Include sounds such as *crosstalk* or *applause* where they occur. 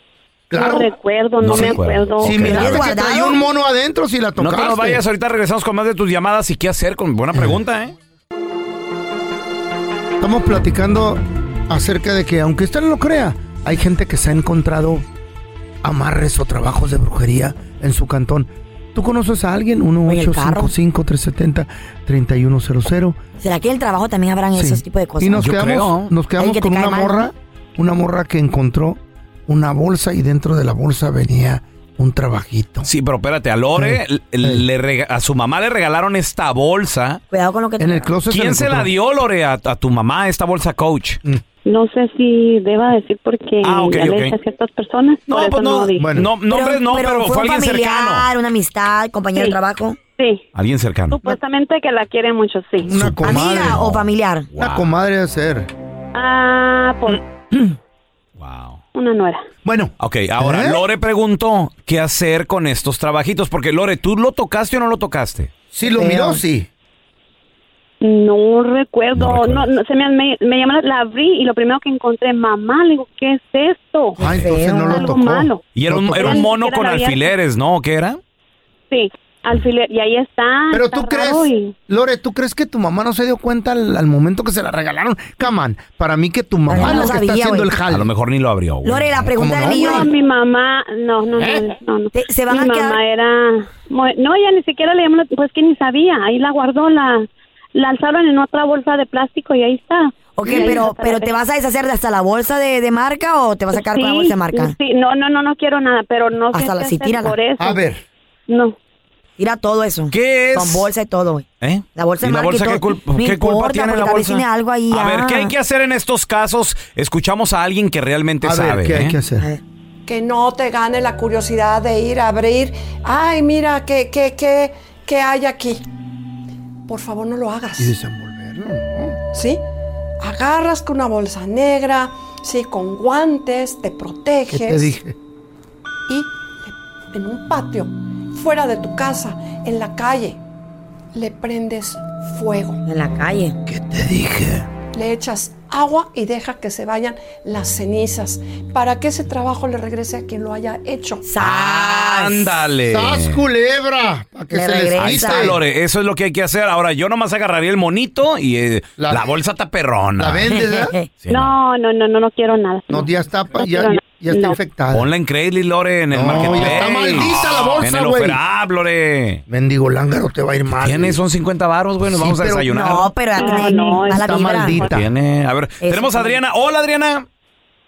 No recuerdo, no, No me se acuerda. acuerdo. Sí, mira, ¿Tenías Que traía un mono adentro si la No tocaste. te nos vayas, ahorita regresamos con más de tus llamadas y qué hacer con buena pregunta, ¿eh? Estamos platicando acerca de que, aunque usted no lo crea, hay gente que se ha encontrado amarres o trabajos de brujería en su cantón. ¿Tú conoces a alguien? Oye, el carro. 1-855-370-3100. ¿Será que en el trabajo también habrán Sí. esos tipos de cosas? Y nos quedamos, Alguien nos quedamos que te con cae una mal, morra, una morra que encontró una bolsa y dentro de la bolsa venía un trabajito. Sí, pero espérate, a Eh, Lore, le- le rega- a su mamá le regalaron esta bolsa. Cuidado con lo que En el closet ¿Quién se la dio, Lore, a, a tu mamá, esta bolsa coach? Mm. No sé si deba decir porque Ah, ok, ya le ok. dije a ciertas personas. No, por eso pues no, dije. bueno. No, no, hombre, no, pero fue un alguien familiar, cercano. una amistad, compañero de trabajo. Sí. Alguien cercano. Supuestamente que la quiere mucho, sí. Una comadre. Amiga o familiar. Una comadre de ser. Ah, *clears throat* por una nuera. Bueno. Ok, ahora ¿Eh? Lore preguntó qué hacer con estos trabajitos, porque Lore, ¿tú lo tocaste o no lo tocaste? Sí, lo miró, sí. No recuerdo, no, no, se me, me, me llamó, la- la abrí y lo primero que encontré, mamá, le digo, ¿qué es esto? Ah, entonces no lo Algo tocó. malo. Y era Lo un, tocó. era un Ni mono siquiera con la había- alfileres, ¿no? ¿Qué era? Sí, alfiler, y ahí está. Pero está tú crees, raro y- Lore, ¿tú crees que tu mamá no se dio cuenta al, al momento que se la regalaron? Caman, para mí que tu mamá Ay, no es la que sabía, está haciendo güey. el jale. A lo mejor ni lo abrió. güey. Lore, la pregunta del no, millón. mi mamá, no, no, ¿Eh? no, no, no. se van mi a mamá quedar- era, mu- no, ella ni siquiera le llamó, la- pues que ni sabía, ahí la guardó, la, la alzaron en otra bolsa de plástico y ahí está. Ok, pero, pero ¿te vas a deshacer de hasta la bolsa de, de marca o te vas a quedar con la bolsa de marca? Sí, no, no, no, no quiero nada, pero no sé Hasta qué la- sí, hacer tírala. por eso. A ver. No. Tira todo eso. ¿Qué es? Con bolsa y todo, güey. ¿Eh? La bolsa ¿Y de la marca bolsa y todo. qué, cul- No qué culpa importa, tiene porque la tal vez bolsa? tiene algo ahí. A ver, ¿qué hay ah. que hacer en estos casos? Escuchamos a alguien que realmente A ver, sabe. ¿qué hay ¿eh? que hacer? que no te gane la curiosidad de ir a abrir. Ay, mira, ¿qué, qué, qué, qué hay aquí? Por favor, no lo hagas. Y desenvolverlo, ¿no? ¿Sí? Agarras con una bolsa negra, ¿sí? Con guantes, te ¿Qué proteges. te dije? Y le- en un patio, fuera de tu casa, en la calle, le prendes fuego. En la calle. Le echas agua y deja que se vayan las cenizas para que ese trabajo le regrese a quien lo haya hecho. Ah, Ándale. ¡Sas culebra! Para que Le se les regresa. quite. Ahí está, Lore. Eso es lo que hay que hacer. Ahora, yo nomás agarraría el monito y eh, la, bolsa taperrona. la vendes, ¿eh? Sí, no, no, no, no, no quiero nada. No, ya está, pa- ya, quiero ya- nada. ya está No. infectada. Ponla en Craigslist, Lore, en el marketplace. ya está maldita la bolsa, En el güey. oferab, Lore. Mendigo lángaro, te va a ir mal. Tienes son 50 baros, güey, nos Sí, vamos a pero- desayunar. Ah, No, pero Ah, ya tiene mala está vibra. maldita. Tiene. A ver, tenemos a Adriana. Hola, Adriana.